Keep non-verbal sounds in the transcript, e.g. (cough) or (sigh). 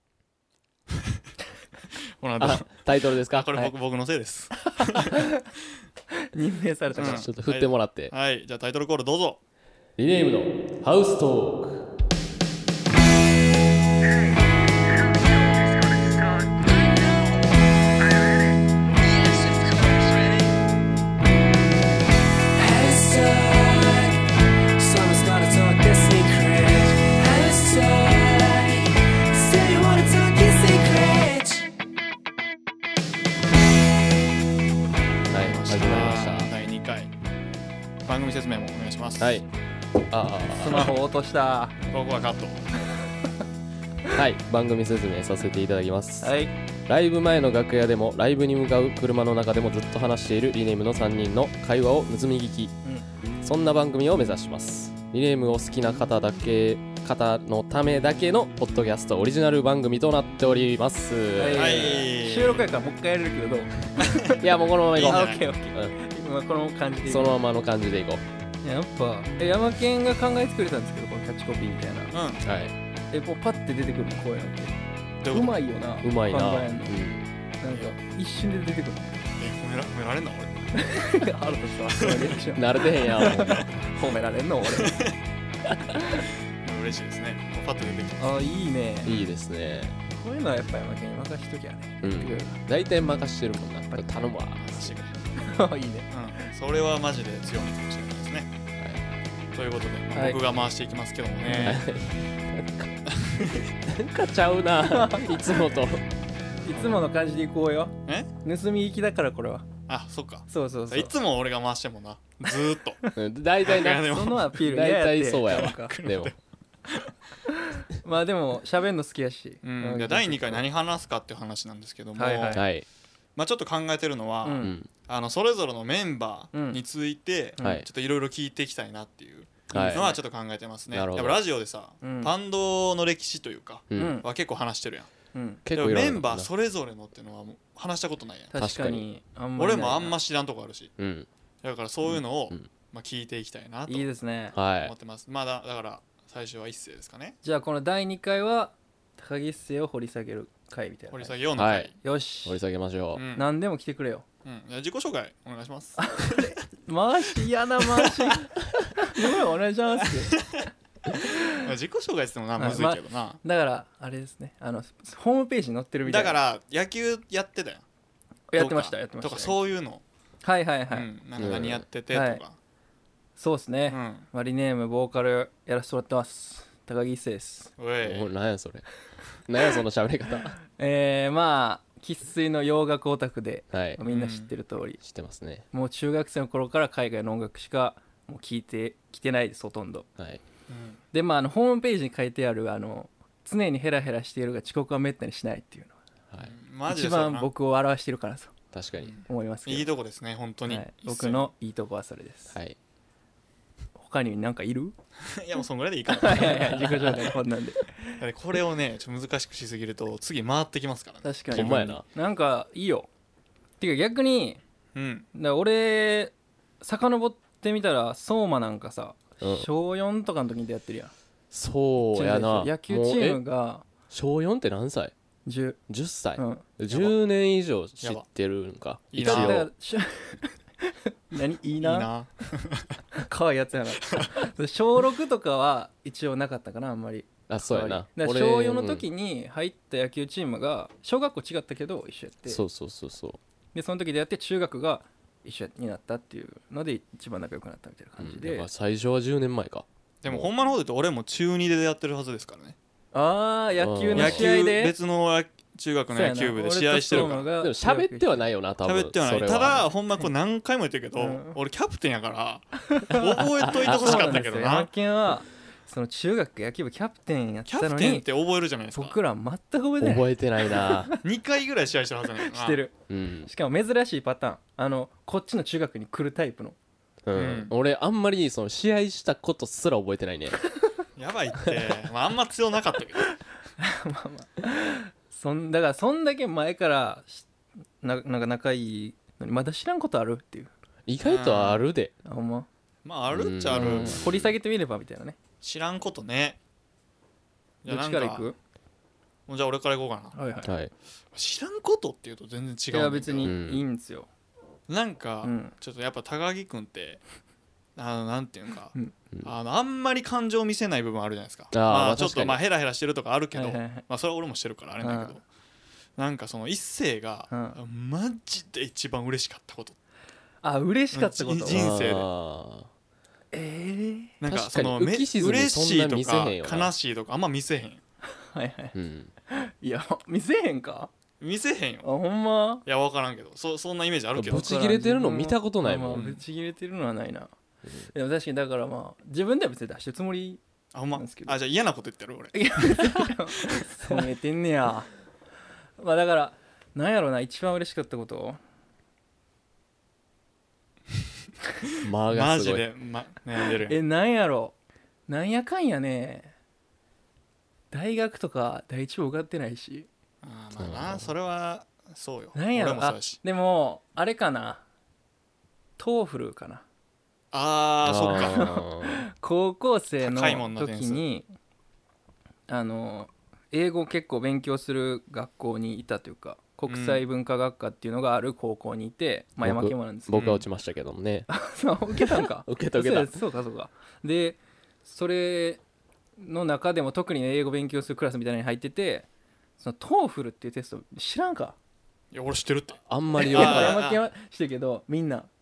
ほなどうあタイトルですあかこれ僕僕のせいです任命されたかうらんちょっと振ってもらってはいじゃあタイトルコールどうぞリネームのハウストークはい始まりまし第2回番組説明もお願いしますたはいあスマホ落としたここはカットあはい番組説明させていただきますはいライブ前の楽屋でもライブに向かう車の中でもずっと話しているリネームの3人の会話を盗み聞き、そんな番組を目指しますリネームを好きな方だけ方のためだけのポッドキャストオリジナル番組となっております、はいはい収録やからもう一回やれるけどどうい、やもうこのままいこいいあねオッケーオッケー、まあ、この感じうでそのままの感じでいこやっぱえ山県が考えてくれたんですけどこのキャッチコピーみたいなううはいえもうパッて出てくるのこういうのっんてどういううことまいよなうまいな、考うえんのなんん、か一瞬で出てくえ褒めら褒められんな俺る (laughs) 腹立つわそのリアクシ (laughs) ョン慣れてへんやんもう褒められんの俺嬉しいですねパッと出てきてあいいねいいですねこういうのはやっぱ山県に任しときゃね (laughs) ういろいん大体任してるもんなこれ頼 (laughs) むわ話がろいいねうんそれはマジで強みかもしれないですねということで、まあはい僕が回していきますけどもはいね、 (laughs) なんかちゃうないつもといつもの感じでいこうよえ盗み行きだからこれはあそっかそうそうそういつも俺が回してんもんなずーっとうん大体なでも (laughs) そのアピール大嫌やって体そうやなんわかでも (laughs) まあでも喋んの好きやし、うん、で第2回何話すかっていう話なんですけども、はいはいはいまあ、ちょっと考えてるのは、ううんんあのそれぞれのメンバーについて、うんはいちょっといろいろ聞いていきたいなっていうはのいはちょっと考えてますね、なやるっほぱどラジオでさ、うんバンドの歴史というかううんんは結構話してるやんうんで結構もいろいメろンバーなそれぞれのっていうのはもう話したことないやん確かにあんま俺りないなもあんま知らんとこあるしうんだからそういうのを、うんうんまあ、聞いていきたいなといいですねは思ってます、まあだだから最初は一世ですかねじゃあこの第2回は高木一生を掘り下げる回みたいな掘感りじ下げようの回、はいよい掘りし下げましょううん何でも来てくれようん、じゃあ自己紹介お願いし (laughs) ます回し嫌な回しごめんお願いします自己紹介してもなはいむずいけどな、だからあれですねあのホームページに載ってるみたいだなから野球やってたやんやってましたやってましたとかそういうの、はいはいはい、うん、なんか何やっててとか、そうですね、うんマリネームボーカルやらせてもらってます高木一生ですおいおなんやそれなんやその喋り方 (laughs) えー、まあ生粋の洋楽オタクではいみんな知ってる通り、知ってますねもう中学生の頃から海外の音楽しかもう聞いてきてないですほとんどはいうんでまああのホームページに書いてあるあの常にヘラヘラしているが遅刻はめったにしないっていうのはいマジで一そうだ番な僕を表してるからと確かに思いますけどいいとこですね本当に、はい、僕のいいとこはそれです、はい他に何かいる一切 (laughs) いやもうそんぐらいでいいかはないはいはい (laughs) 自己紹介こんなんでだってこれをねちょっと難しくしすぎると次回ってきますからね確かにほんまやななんかいいよていうか逆にうんだから俺遡ってみたら相馬なんかさ、うん小4とかの時に出会ってるやんそうやな野球チーもうムえが小4って何歳10 ?10 歳うん10年以上知ってるんかいい一なだから応し (laughs) 何いいいいなな可愛いやつやな (laughs) 小6とかは一応なかったかなあんまりあそうやなだから俺小4のう時に入った野球チームが小学校違ったけど一緒やっんてそうそうそうそうでその時でやって中学が一緒になったっていうので一番仲良くなったみたいな感じうで、んだからあ最初は10年前かでもほんまの方で言うと俺も中2でやってるはずですからねあー野球うんの野試合球で別の中学の野球部で試合してるからでも喋ってはないよな多分喋ってはないそれただほんまこう何回も言ってるけど、うん俺キャプテンやから (laughs) 覚えといてほしかったけどヤマなケンはその中学野球部キャプテンやってキたャのプテンっにて覚えるじゃないですか僕ら全く覚えてない覚えてないな2回ぐらい試合してるはずなんだよなしてるうんしかも珍しいパターンあのこっちの中学に来るタイプのうんうん俺あんまりその試合したことすら覚え (laughs) てないねやばいって、まあ、あんま強なかったけどそんだからそんだけ前からしななんか仲いいのにまだ知らんことあるっていう意外とあるであほんままああるっちゃあるうん掘り下げてみればみたいなね知らんことねじゃどあっなんちからいくじゃあ俺からいこうかなはいはいはい知らんことっていうと全然違うんだけいどや別にうんいいんですよなんか、うんちょっとやっぱ高木君ってあのなんていうのか、うんあのあんまり感情見せない部分あるじゃないですかあーままあ、あちょっ確かとにまあヘラヘラしてるとかあるけど、はいはいはいまあそれは俺もしてるからあれだけど、なんかその一世が、マジで一番嬉しかったことあ嬉しかったこと人生であええなんか確かそにの浮き沈み嬉しいそんなと見せへんよかな悲しいとかあんま見せへんはいはいーうんいや見せへんか見せへんよあほんまいや分からんけどそそんなイメージあるけどぶち切れてるの見たことないもんまあまあぶち切れてるのはないな、でも確かにだからまあ自分では別に出してるつもりあほんまなんですけどあじゃあ嫌なこと言ってる俺そう見えてんね (laughs) やまあだからなんやろな一番嬉しかったこと間がマすジごいで、ま、悩んでるやんえなんやろなんやかんやね大学とか第一部受かってないしあーまあなそれはそうよなんや俺ろもそうあやしでもあれかなトーフルかなああそっかか高校生の高いもんな点数時にあの英語を結構勉強する学校にいたというか国際文化学科っていうのがある高校にいて、まあ山僕県もなんですけど (laughs) 僕は落ちましたけどもねそう (laughs) 受けた (laughs) んか受けた受けたそうかそうかでそれの中でも特に英語勉強するクラスみたいなのに入っててそのトーフルっていうテスト知らんかいや俺知ってるってあんまりあよーく山ない山県はしてるけどみんな